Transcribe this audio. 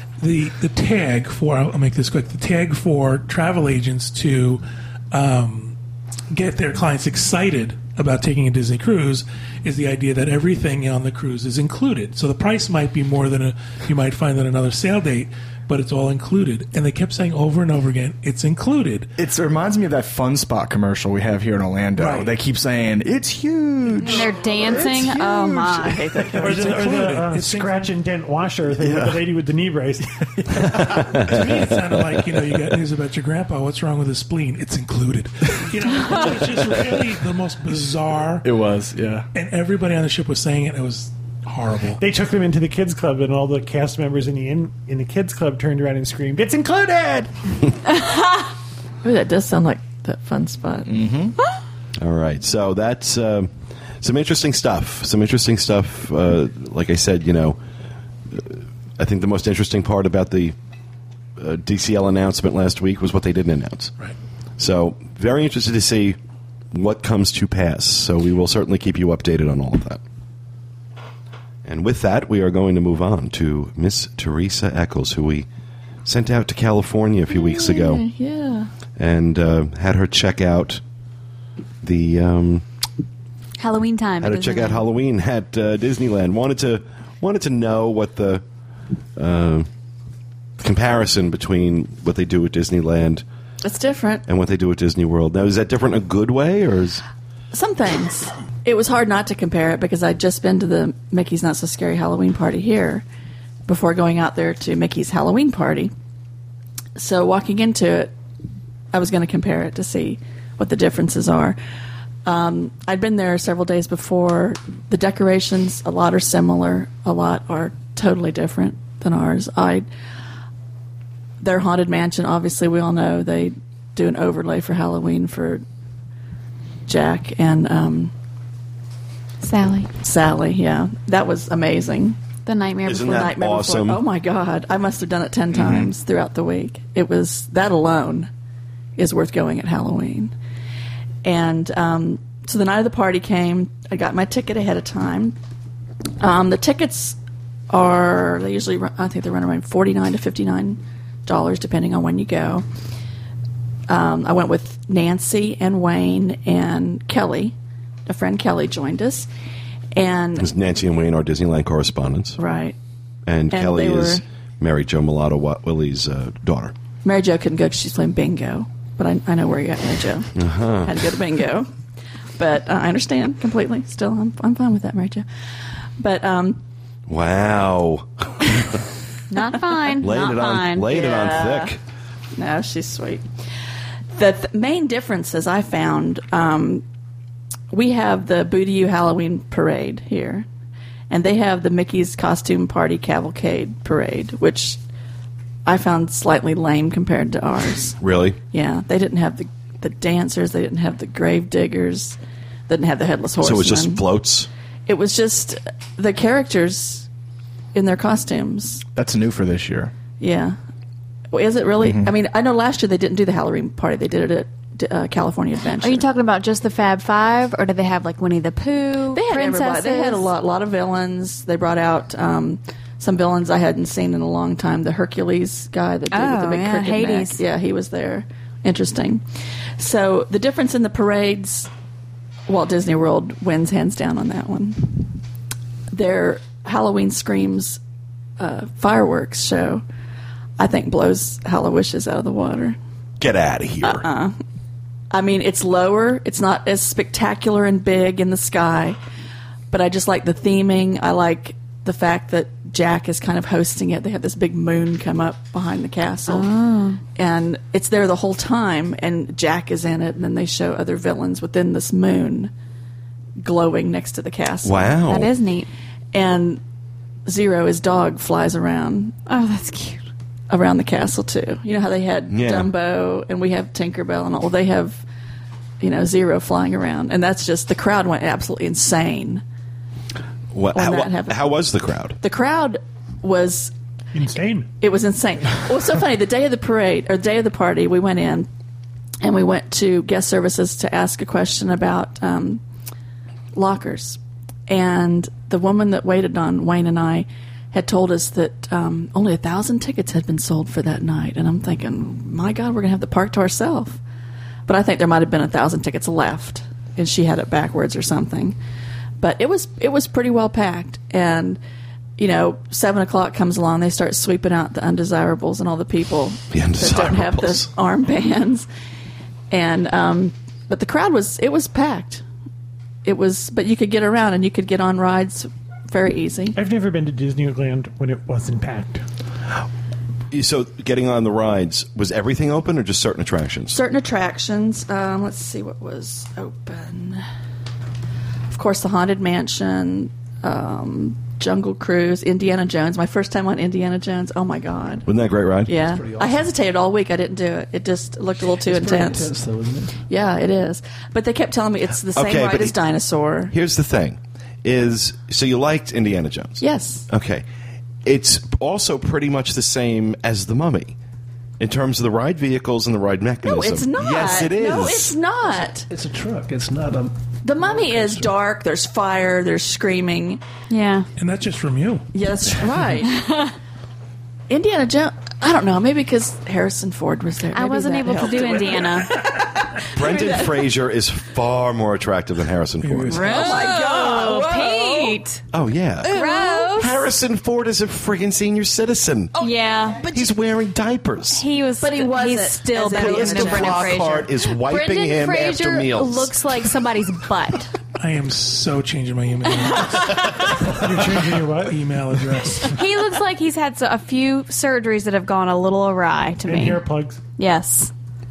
the the tag for I'll make this quick. The tag for travel agents to um, get their clients excited about taking a Disney cruise is the idea that everything on the cruise is included. So the price might be more than a, you might find on another sale date, but it's all included. And they kept saying over and over again, it's included. It reminds me of that Fun Spot commercial we have here in Orlando. Right. They keep saying it's huge. And they're dancing. Oh my! Or the, or the uh, It's scratch and dent washer thing with the lady with the knee brace. To me, it sounded like you know you got news about your grandpa. What's wrong with his spleen? It's included. You know, which is really the most bizarre. It was, yeah. And everybody on the ship was saying it. It was horrible. They took them into the kids club, and all the cast members in the in, in the kids club turned around and screamed, "It's included!" Ooh, that does sound like that fun spot. Mm-hmm. All right, so that's um, some interesting stuff. Some interesting stuff. Uh, like I said, you know, uh, I think the most interesting part about the uh, DCL announcement last week was what they didn't announce. Right. So, very interested to see what comes to pass. So, we will certainly keep you updated on all of that. And with that, we are going to move on to Miss Teresa Eccles, who we sent out to California a few weeks ago Yeah. and uh, had her check out the um, Halloween time. had her it is check in out there. Halloween at uh, Disneyland. Wanted to wanted to know what the uh, comparison between what they do at Disneyland It's different. and what they do at Disney World. Now, is that different in a good way, or is Some things. It was hard not to compare it because I'd just been to the Mickey's Not So Scary Halloween party here before going out there to Mickey's Halloween party. So walking into it, I was going to compare it to see what the differences are. Um, I'd been there several days before. The decorations, a lot are similar, a lot are totally different than ours. I their haunted mansion, obviously, we all know they do an overlay for Halloween for Jack and um, Sally, Sally. Yeah, that was amazing. the nightmare Isn't before that- Nightmare Before- awesome. Oh my God, I must have done it 10 times throughout the week. It was that alone is worth going at Halloween. And um, so the night of the party came. I got my ticket ahead of time. Um, the tickets are they usually run, I think they run around forty nine to fifty nine dollars depending on when you go. Um, I went with Nancy and Wayne and Kelly. A friend Kelly joined us, and is Nancy and Wayne our Disneyland correspondents, right. and, And Kelly they is were- Mary Jo Mulatto Wa- Willie's uh, daughter. Mary Jo couldn't go because she's playing bingo. But I, I know where you're at, Mary Jo. Had to go to bingo. But uh, I understand completely. Still, I'm, I'm fine with that, Mary Jo. But um, Wow, not fine. laid not it on fine. laid it Yeah. on thick. no, she's sweet. The th- main differences I found um, we have the Booty You Halloween parade here, and they have the Mickey's Costume Party Cavalcade parade, which I found slightly lame compared to ours. Really, Yeah, they didn't have the the dancers. They didn't have the grave diggers. They didn't have the headless so horseman. it was just floats. It was just the characters in their costumes. That's new for this year. Yeah, well, is it really? Mm-hmm. I mean, I know last year they didn't do the Halloween party. They did it at uh, California Adventure. Are you talking about just the Fab Five, or do they have like Winnie the Pooh? They had princesses? everybody. They had a lot, lot of villains. They brought out um, some villains I hadn't seen in a long time. The Hercules guy, the dude with the Oh, big yeah, crooked neck. Hades. Yeah, he was there. Interesting. So the difference in the parades, Walt Disney World wins hands down on that one. Their Halloween screams uh, fireworks show, I think, blows Hallowishes out of the water. Get out of here. Uh-uh. I mean, it's lower. It's not as spectacular and big in the sky, but I just like the theming. I like the fact that Jack is kind of hosting it. They have this big moon come up behind the castle, and it's there the whole time. And Jack is in it, and then they show other villains within this moon glowing next to the castle. Wow, That is neat. And Zero, his dog, flies around Oh, that's cute. around the castle too. You know how they had Yeah. Dumbo and we have Tinkerbell and all. Well, They have you know zero flying around, and that's just the crowd went absolutely insane. What, on how, that happened. how was the crowd? The crowd was Insane. it was insane. It was so funny. The day of the parade or day of the party, we went in and we went to guest services to ask a question about um, lockers. And the woman that waited on Wayne and I had told us that um, only a thousand tickets had been sold for that night. And I'm thinking, my God, we're gonna have the park to ourselves. But I think there might have been a thousand tickets left, and she had it backwards or something. But it was it was pretty well packed, and you know, seven o'clock comes along, they start sweeping out the undesirables and all the people The that don't have the undesirables. armbands. And um, but the crowd was it was packed. It was, but you could get around and you could get on rides very easy. I've never been to Disneyland when it wasn't packed. So getting on the rides was everything open or just certain attractions? Certain attractions. Um, let's see what was open. Of course, the Haunted Mansion, um, Jungle Cruise, Indiana Jones. My first time on Indiana Jones. Oh my God. Wasn't that a great ride? Yeah, pretty I awesome. hesitated all week. I didn't do it. It just looked a little too It's pretty intense. intense, though, isn't it? Yeah, it is. But they kept telling me it's the same Okay, ride but as it- Dinosaur. Here's the thing: is so you liked Indiana Jones? Yes, Okay. It's also pretty much the same as the Mummy in terms of the ride vehicles and the ride mechanism. no, it's not. Yes, it is. No, it's not. It's a truck. It's not a. The Mummy is dark. There's fire. There's screaming. Yeah. And that's just from you. Yes, right. Indiana Jones. I don't know. Maybe because Harrison Ford was there. I Maybe wasn't that able helped. to do Indiana. Brendan Fraser is far more attractive than Harrison Ford. Oh my God! Whoa. Pete. Oh yeah. Gross. Harrison Ford is a friggin' senior citizen. yeah. But He's wearing diapers. he was Oh. But he wasn't he's still as better Indiana than Calista Brendan Brendan Flockhart Fraser. is wiping Brendan him Fraser after meals. looks like somebody's butt. I am so changing my email address. You're changing your what? email address. he looks like he's had so- a few surgeries that have gone a little awry to And me. ear plugs. Yes.